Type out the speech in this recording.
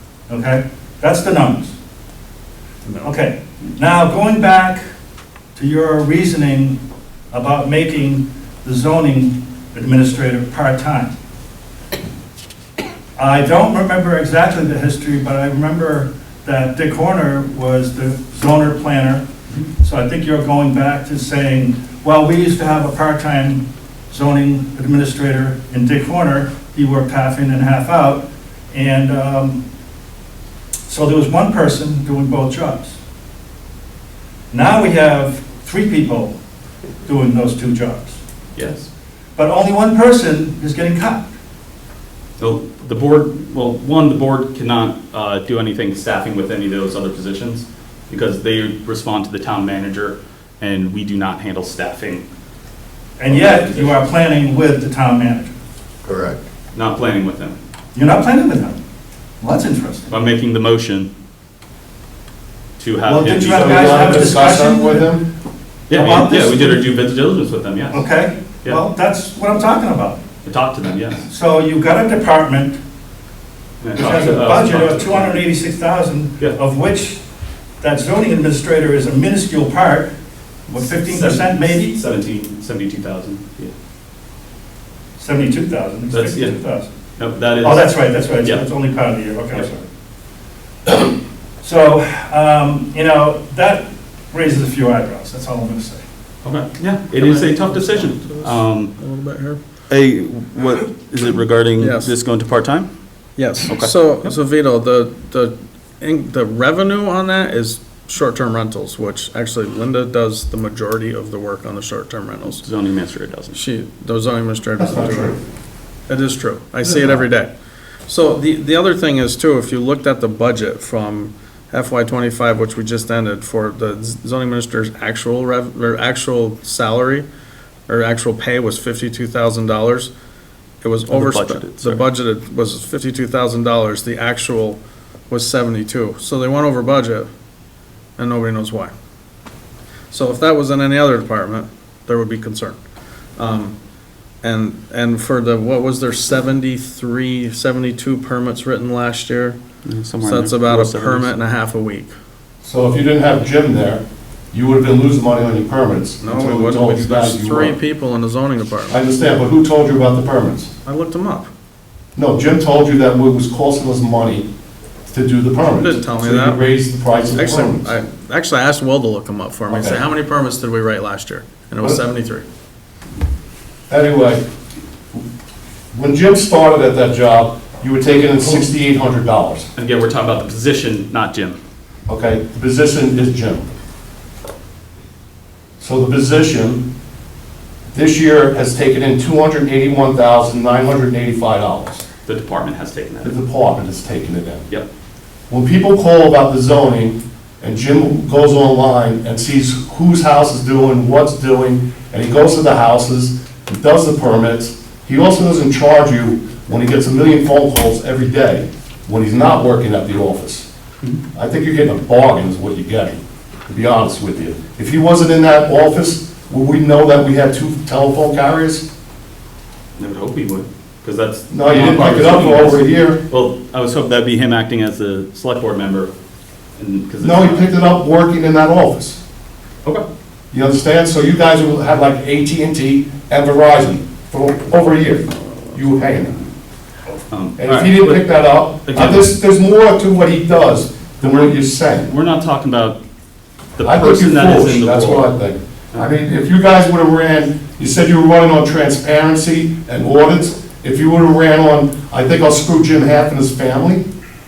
Okay? That's the numbers. Okay, now going back to your reasoning about making the zoning administrator part-time. I don't remember exactly the history, but I remember that Dick Horner was the zoner planner. So I think you're going back to saying, well, we used to have a part-time zoning administrator in Dick Horner. He worked half in and half out. And um, so there was one person doing both jobs. Now we have three people doing those two jobs. Yes. But only one person is getting cut. So the board, well, one, the board cannot uh, do anything staffing with any of those other positions because they respond to the town manager and we do not handle staffing, And yet, you are planning with the town manager. Correct. not planning with them. You're not planning with him. Well, that's interesting. I'm making the motion to Well, have him. did be- you have- guys a discussion? with him? Yeah, about we- yeah, this? we did our due diligence with them, yes. Okay? Yeah. Well, that's what I'm talking about. I talked to them, yes. So you've got a department And I which talked has a to- uh, budget talked of to- two hundred eighty-six thousand, Yeah. of which that zoning administrator is a minuscule part, what, fifteen percent maybe? Seventeen, seventy-two thousand, yeah. Seventy-two thousand, That's- yeah. fifty-two thousand. No, that is. Oh, that's right, that's right, Yeah. it's only part of the year, okay, I'm Yeah. sorry. So, um, you know, that raises a few eyebrows, that's all I'm gonna say. Okay, yeah, it is a tough decision. Um, A little bit here. Hey, what, is it regarding Yes. this going to part-time? Yes. Okay. So, so Vito, the, the, in- the revenue on that is short-term rentals, which actually Linda does the majority of the work on the short-term rentals. Zoning administrator doesn't. She, the zoning administrator That's doesn't not do true. it. That is true. I see it every day. So the, the other thing is too, if you looked at the budget from FY twenty-five, which we just ended, for the zoning minister's actual rev, or actual salary, or actual pay was fifty-two thousand dollars. It was the budgeted, overspent, the sorry. budgeted was fifty-two thousand dollars, the actual was seventy-two. So they went over budget, and nobody knows why. So if that was in any other department, there would be concern. Um, and, and for the, what was there, 73, 72 permits written last year? Somewhere So in that's there. about Low a 70s. permit and a half a week. So if you didn't have Jim there, you would have been losing money on your permits. No, until we we told wouldn't, you guys there's you three were. people in the zoning I department. understand, but who told you about the permits? I looked them up. No, Jim told you that it was costing us money to do the permits. Didn't tell me So you that. raised the price of the Actually, permits. I, actually, I asked Will to look them up for me, say, Okay. how many permits did we write last year? And it was What? 73. Anyway, when Jim started at that job, you were taking in sixty-eight hundred dollars, And Again, we're talking about the position, not Jim. okay? The position is Jim. So the position this year has taken in two hundred eighty-one thousand, nine hundred eighty-five dollars. The department has taken that. The department has taken it in. Yep. When people call about the zoning, and Jim goes online and sees whose house is doing, what's doing, and he goes to the houses, he does the permits, he also doesn't charge you when he gets a million phone calls every day, when he's not working at the office. I think you're getting a bargain is what you're getting, to be honest with you. If he wasn't in that office, would we know that we had two telephone carriers? I would hope he would, because that's. No, you didn't pick it up for over a year. Well, I was hoping that'd be him acting as the select board member, and, because. No, he picked it up working in that office. Okay, You understand? So you guys will have like at and t and Verizon for over a year. You were paying them. um, all And if right, he didn't but pick that up, uh, Again- there's, there's more to what he does than what you're saying. We're not talking about the I think person you're that is foolish, in the that's what I role. think. I mean, if you guys would have ran, you said you were running on transparency and audits. If you would have ran on, I think I'll screw Jim half and his family,